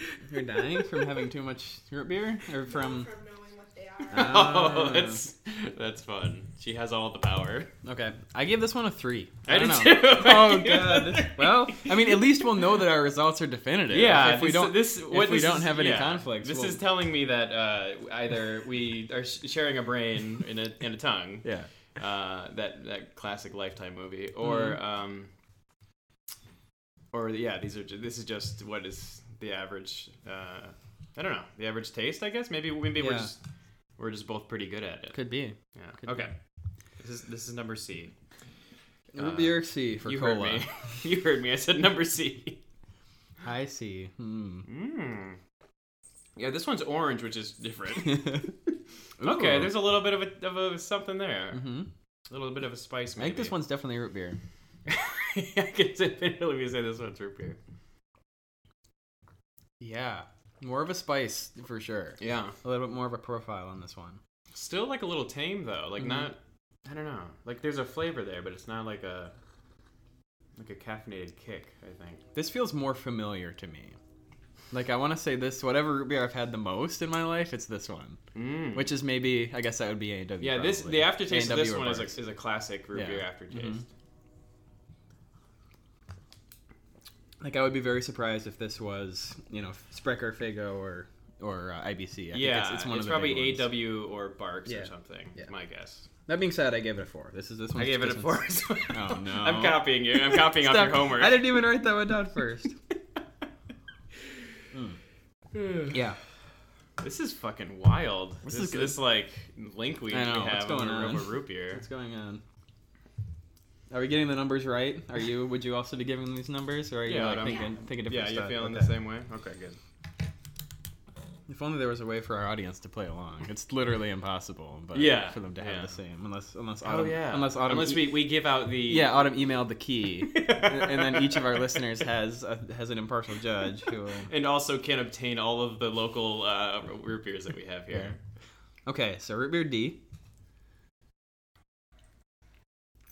You're dying from having too much root beer, or from from knowing what they are. Ah. Oh, Ah. that's that's fun. She has all the power. okay. I gave this one a three. I, I don't did know. too. Oh god. Well, I mean, at least we'll know that our results are definitive. Yeah, If we this- don't, this, what we this don't is- have any yeah. conflicts, This we'll- is telling me that uh, either we are sh- sharing a brain and a, and a tongue, yeah. uh, that that classic Lifetime movie, or Mm-hmm. um, or yeah, these are ju- this is just what is the average. Uh, I don't know the average taste. I guess maybe maybe we're Yeah. just we're just both pretty good at it. Could be. Yeah. could okay. This is this is number C. Root Uh, beer C for you cola. heard me. you heard me. I said number C. I see. Hmm. Mm. Yeah, this one's orange, which is different. Ooh. okay, there's a little bit of a, of a something there. Mhm. A little bit of a spice. I Maybe. think this one's definitely root beer. I can definitely say this one's root beer. Yeah. More of a spice for sure. Yeah, A little bit more of a profile on this one. still like a little tame though. Like Mhm. not, I don't know. Like there's a flavor there, but it's not like a like a caffeinated kick. I think. This feels more familiar to me. Like I want to say this whatever root beer I've had the most in my life, it's this one, Mm. which is maybe I guess that would be A and W. yeah, this the aftertaste of this one is a, is a classic root Yeah. beer aftertaste. Mhm. like I would be very surprised if this was you know Sprecher, Figo, or or uh, IBC. I yeah, think it's, it's one of the probably big ones. AW or Barks Yeah. or something. Yeah. is My guess. That being said, I gave it a four. This is this one. I gave it a four. as well. Oh, no. I'm copying you. I'm copying off your homework. I didn't even write that one down first. Hmm. yeah. This is fucking wild. This, This is is good. this like link we, I know, we what's have going over, on? over root beer. What's going on? Are we getting the numbers right? Are you? Would you also be giving these numbers, or are you Yeah, like I'm- thinking thinking different Yeah, you're stuff? feeling the Okay. same way. Okay, good. If only there was a way for our audience to play along. It's literally impossible, but Yeah, for them to have yeah. the same, unless unless autumn, Oh, unless autumn, unless we, e- we give out the yeah, autumn emailed the key, and then each of our listeners has a, has an impartial judge who. will- and also can obtain all of the local uh, root beers that we have here. Okay, so root beer D.